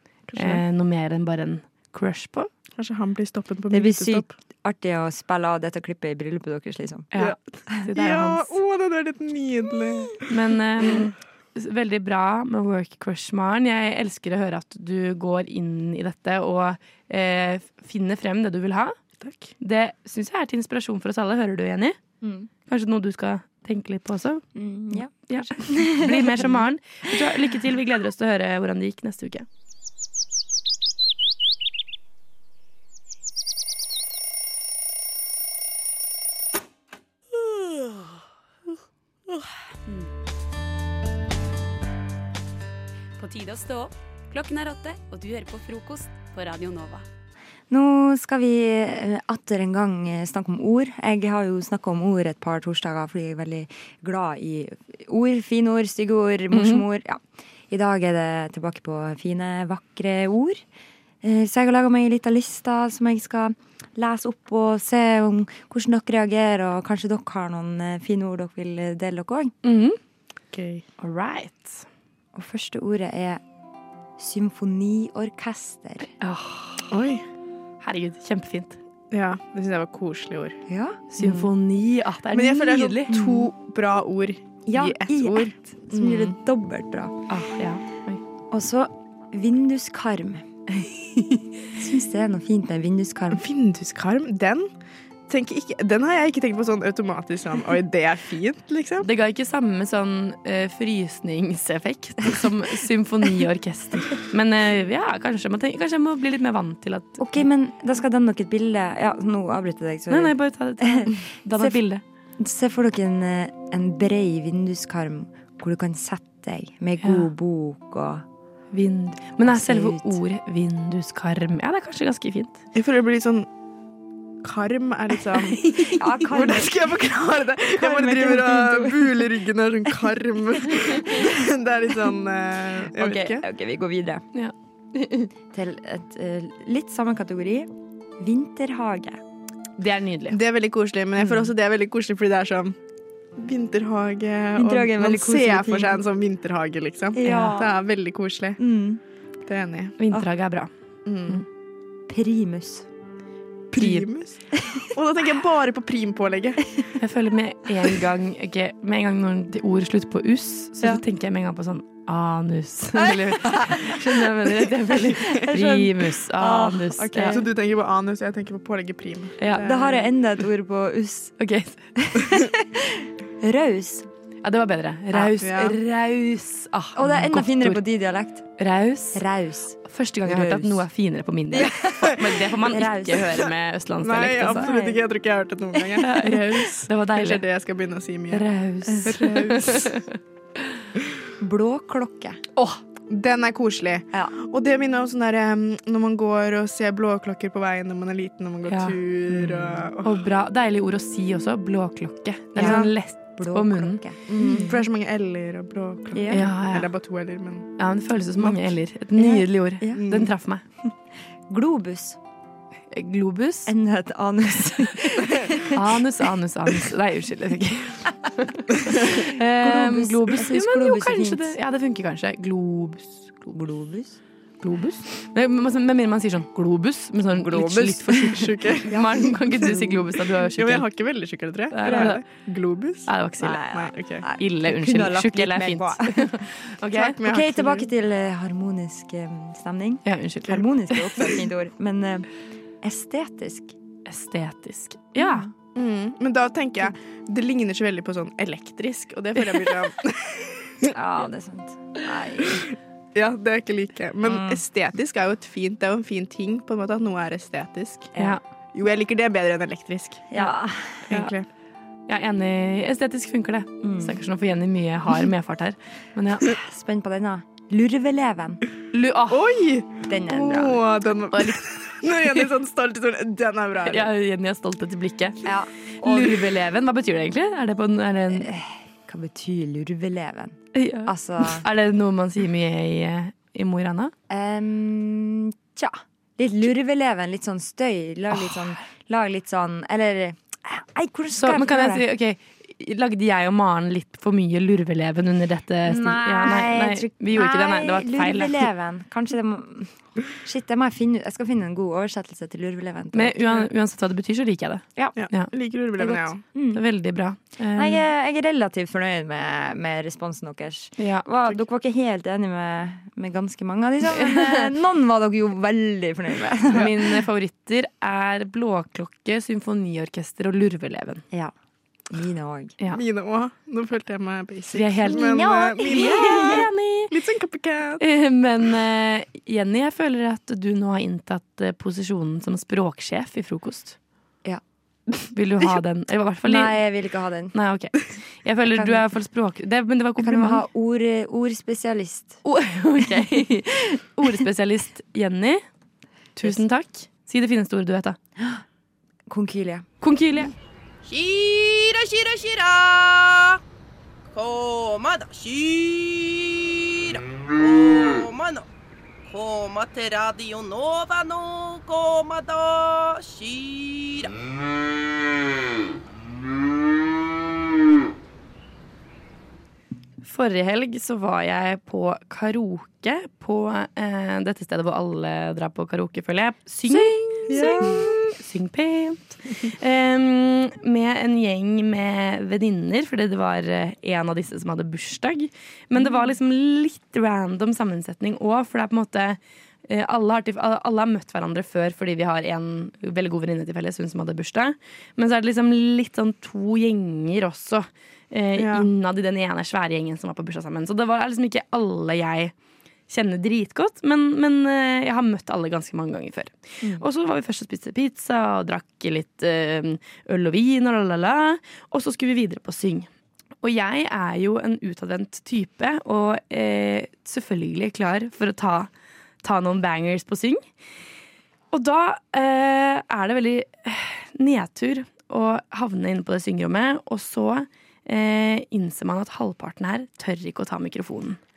Kanskje eh, noe mer enn bare en crush på. Kanskje han blir stoppet på Det blir minstestopp. sykt artig å spille av dette klippet i bryllupet deres, liksom. Ja. Det der er Ja, Hans. å, det hadde vært litt nydelig. Men eh, s- veldig bra med work crush, Maren. Jeg elsker å høre at du går inn i dette og eh, finner frem det du vil ha. Det syns jeg er til inspirasjon for oss alle. Hører du, Jenny? Mm. Kanskje noe du skal tenke litt på også? Mm, ja, Bli mer som Maren. Vet du hva, Lykke til. Vi gleder oss til å høre hvordan det gikk neste uke. På tide å stå opp. Klokken er åtte, og du hører på frokost på Radio Nova. Nå skal vi eh, atter en gang eh, snakke om ord. Jeg har jo snakka om ord et par torsdager fordi jeg er veldig glad i ord. Fine ord, stygge ord, morsmor. ja. I dag er det tilbake på fine, vakre ord. Eh, Så jeg har laga meg ei lita liste som jeg skal lese opp og se om hvordan dere reagerer. Og kanskje dere har noen eh, fine ord dere vil eh, dele, dere òg. All right. Og første ordet er symfoniorkester. Oi. Herregud, kjempefint. Ja, det syns jeg var koselige ord. Ja. Mm. Symfoni. Ah, det er Men jeg føler det nydelig. er sånn to bra ord Ja, i ett i ord. ett, som gjør det Mm. dobbelt bra. Ah, Og så vinduskarm. Syns det er noe fint med vinduskarm. Vinduskarm, den tenker ikke, Den har jeg ikke tenkt på sånn automatisk sånn Oi, det er fint, liksom. Det ga ikke samme sånn eh, frysningseffekt som symfoniorkester. Men eh, ja, kanskje man tenker, kanskje jeg må bli litt mer vant til at Ok, men da skal danne dere et bilde. Ja, nå avbryter jeg deg. sorry. Nei, nei, bare ta det. Da var Se- bildet. Se for dere en, eh, en brei vinduskarm hvor du kan sette deg med Ja. god bok og Vind. Men er selve ordet vinduskarm Ja, det er kanskje ganske fint. Jeg føler det blir litt sånn Karm er litt sånn Ja, karm. Hvordan skal jeg forklare det? Jeg Karm bare er ikke driver noe og fint buler ryggen og er sånn karm. Det er litt sånn eh, Jeg vet Ok, ikke. ok, vi går videre. Til et, eh, litt samme kategori. Vinterhage. Det er nydelig. Det er veldig koselig, men jeg føler også det er veldig koselig fordi det er sånn vinterhage. Og Vinterhage er en man veldig koselig ser for ting. seg en sånn vinterhage, liksom. Ja. Det er veldig koselig. Mm. Det er jeg enig i. Mm. Vinterhage er bra. Mm. Primus. Primus? Og da tenker jeg bare på primpålegget. Jeg føler med en gang ok, Med en gang noen ord slutter på us, så, tenker jeg med en gang på sånn anus. Eller, skjønner jeg hva jeg mener? Det er veldig primus, anus. Ah, ok. Ja. Så du tenker på anus, og jeg tenker på pålegget prim. Ja. Da har jeg enda et ord på us. Ok. Raus. Ja, det var bedre. Raus. Ja. Raus. Ah, Og det er enda godt finere ord. på din dialekt. Raus. Raus. Første gang jeg har hørt at Raus. noe er finere på min del. Men det får man Raus. ikke høre med Nei, østlandsdialekt. altså. absolutt ikke. Jeg tror ikke jeg har hørt det noen gang. jeg. Raus. Det var Kanskje deilig. det jeg skal begynne å si mye. Raus. Raus. Blåklokke. Åh, den er koselig. Og det minner om sånn der um, når man går og ser blåklokker på veien når man er liten, når man går Ja. tur og åh. Og bra, deilig ord å si også. Blåklokke. Det er Ja. sånn lett på munnen. Mm, For det er så mange l-er og blåklokker. Ja, ja. Eller det er bare to l-er, men Mm. Ja, men Det føles ut som mange l-er. Et nydelig ord. Den traff meg. Globus. Globus. Enda et anus. anus, anus, anus. Nei, unnskyld. Jeg fikk um, Globus. Globus. Jeg synes Ja, men jo, globus er kanskje fint. Det, ja, det funker kanskje. Globus. Globus? Globus? Nei, men altså, Med mindre man sier sånn globus, men sånn Globus. litt, litt for syk- Sjuke. Maren, kan ikke du si globus da du er Jo, tjukk? men jeg har ikke veldig tjukk, tror jeg. Nei, Eller er nei. det? Globus? Nei, det var ikke så ille. Nei, ok. Ille, Kunne unnskyld. ha lagt Tjukk litt eller er mer fint. på. Ok, Klart, men jeg har ikke så tilbake til eh, harmonisk eh, stemning. Ja, unnskyld. Harmonisk er også et fint ord, men eh, estetisk. Estetisk. Ja. Mm. Men da tenker jeg Det ligner så veldig på sånn elektrisk, og det føler jeg blir sånn Ja, det er sant. Ja, det er ikke like. Men Mm. estetisk er jo et fint Det er jo en fin ting, på en måte, at noe er estetisk. Ja. Jo, jeg liker det bedre enn elektrisk. Ja. Egentlig. Mm. Jeg er enig. Estetisk funker det. Stakkars, nå får Jenny mye hard medfart her. Men ja. ah. Spent på denne. Lurveleven. Oi! Den er bra. Å, den Nå er Jenny sånn stolt i stolen. Den er bra. Ja, Jenny er stolt etter blikket. Ja. Lurveleven, hva betyr det egentlig? Er det, på, en- er det en Eh, Hva betyr lurveleven? Altså Er det noe man sier mye i, eh, i Mo i Rana? em, Tja. Litt lurveleven, litt sånn støy. Lag litt sånn, lag litt sånn Eller Nei, hvordan Så, skal men kan jeg si, forklare? ok Lagde jeg og Maren litt for mye lurveleven under dette? stil- Ja, nei, nei, jeg tror- vi gjorde ikke det. Nei, det var et feil. Lurveleven. Kanskje det må Shit, det må jeg finne ut. Jeg skal finne en god oversettelse til lurveleven. Men uan, uansett hva det betyr, så liker jeg det. Ja. Liker lurveleven, jeg også. Det er veldig bra. Eh, Nei, jeg, jeg er relativt fornøyd med, med responsen deres. Ja, var, dere var ikke helt enige med, med ganske mange av disse, men eh, noen var dere jo veldig fornøyd med. Mine favoritter er Blåklokke, Symfoniorkester og Lurveleven. Ja. Mine òg. Ja. Mine òg. Nå følte jeg meg basic. Vi er helt- Men, Mine eh, også. mine Vi er Litt sånn cupcake. Eh, Men eh, Jenny, jeg føler at du nå har inntatt eh, posisjonen som språksjef i frokost. Ja. Vil du ha den? Eller i hvert fall i- Nei, jeg vil ikke ha den. Nei, ok. Jeg føler Jeg kan du er i hvert fall språk... Det, men det var Kan du kompliment. ha ord, ordspesialist? ok. Ordspesialist Jenny, tusen takk. Si det fineste ordet du vet, da. Konkylie. Konkylie. Kira, kira, kira. Koma da, kira. Koma nå. Koma til Radio Nova nå. Koma da, kira. Forrige helg så var jeg på karaoke på eh, dette stedet hvor alle drar på karaoke, føler jeg. Syng! Syng, syng pent. Em, med en gjeng med venninner, fordi det var eh, en av disse som hadde bursdag. Men det var liksom litt random sammensetning òg, for det er på en måte eh, alle har, til, alle har møtt hverandre før fordi vi har en veldig god venninne til felles, hun som hadde bursdag. Men så er det liksom litt sånn to gjenger også. Eh, Ja. Innad i den ene svære gjengen som var på bursdag sammen. Så det var liksom ikke alle jeg kjenner dritgodt, men, men eh, jeg har møtt alle ganske mange ganger før. Og så var vi først og spiste pizza og drakk litt eh, øl og vin, og la la la. Og så skulle vi videre på syng. Og jeg er jo en utadvendt type, og eh, selvfølgelig klar for å ta, ta noen bangers på syng. Og da eh, er det veldig eh, nedtur å havne inne på det syngerommet, og så eh, innser man at halvparten her tør ikke å ta mikrofonen.